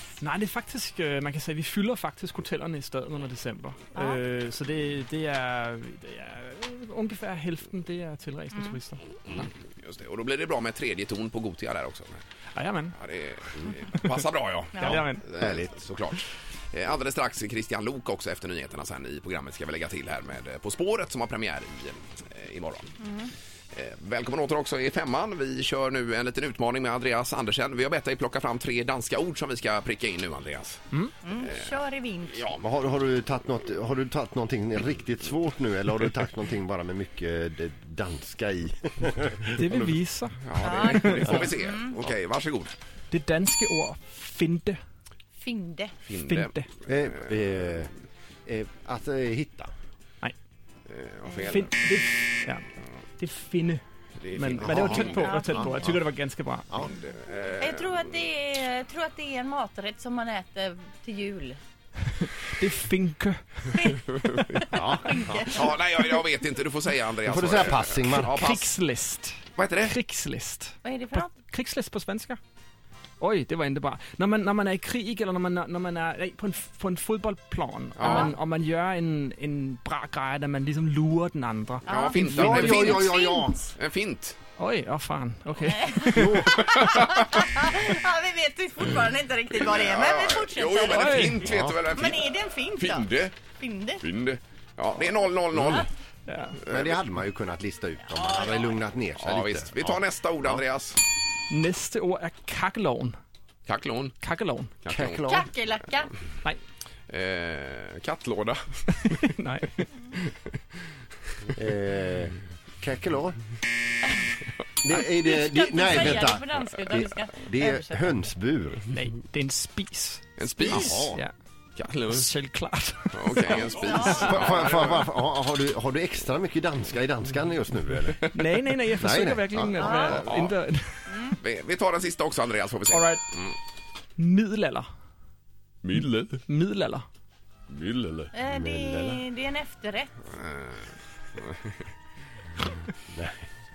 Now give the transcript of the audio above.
Nej, det är faktiskt, eh, man kan säga, vi fyller faktiskt hotellen i staden under december. Ja. Eh, Så det, det, är, det är eh, ungefär hälften, det är tillresande turister. Just det. Och då blir det bra med tredje ton på Gotia där också. Jajamän. Ja, det det passar bra ja. Jajamän. Eh, Såklart. Eh, Alldeles strax Christian Lok också efter nyheterna sen i programmet ska vi lägga till här med eh, På spåret som har premiär i, eh, imorgon. Eh, Välkommen åter också i femman. Vi kör nu en liten utmaning med Andreas Andersen. Vi har bett dig plocka fram tre danska ord som vi ska pricka in nu Andreas. Mm, kör i vind. Ja, Har, har, du tagit något, har du tagit någonting riktigt svårt nu eller har du tagit någonting bara med mycket eh, danska i? Det vill visa. ja det, det får vi se. Okej, varsågod. Det danska ord finte. Finde. Finte. Eh, eh, eh, att eh, hitta. Eh, vad fel. Fin, det, ja. det Ah. är finne. Det är Men, fin- men det var tätt på. Det var Ja. tätt på. Jag tycker det var ganska bra. Ja, det- eh, Jag tror att, det är, jag tror att det är en maträtt som man äter till jul. Det är finke. ja, nej, jag, jag vet inte. Du får säga Andreas. Då får du säga Eh, pass, Ingmar. Ja, pass. Krigslist. Vad heter det? Krigslist. Vad är det för På, något? krigslist på svenska? Oj, det var inte bra. När man, när man är i krig eller när man, när man är nej, på, en, på en fotbollsplan Ja. och, man, och man gör en, en bra grej där man liksom lurar den andra. Ja, fint. Ja, En ja, fint. ja, ja, ja. En fint. Oj, ja fan. Okej. Ja, vi vet fortfarande inte riktigt vad det är, men vi fortsätter. Jo, jo, men en Oj. fint vet du väl? En Men fint. är det en fint då? Finde. Finde? Finde. Ja, det är 000. Men det hade man ju kunnat lista ut om man hade lugnat ner sig Ja, lite. visst. Vi tar nästa ord, Andreas. Nästa år är kackelån. Kacklån. Kackelån. Kacklan. Kackerlacka. Nej. Eh, kattlåda. Nej. Eh, Kackelå. Det är Du det, ska det, inte nej, säga det vänta. på danska utan du ska Det är översätta. hönsbur. Nej, det är en spis. En spis. Ja, Kattlån. självklart. Okej, en spis. Får- får- får- får- har, har, du, har du extra mycket danska i danskan just nu eller? Nej, nej, nej, jag Nej, försöker nej. verkligen Ja. att vara... Ja. Inte... Vi, vi tar den sista också, Andreas, får vi se. All right. Middelalder. Mille, Middelalder. mille. Eh, Det är, det är en efterrätt.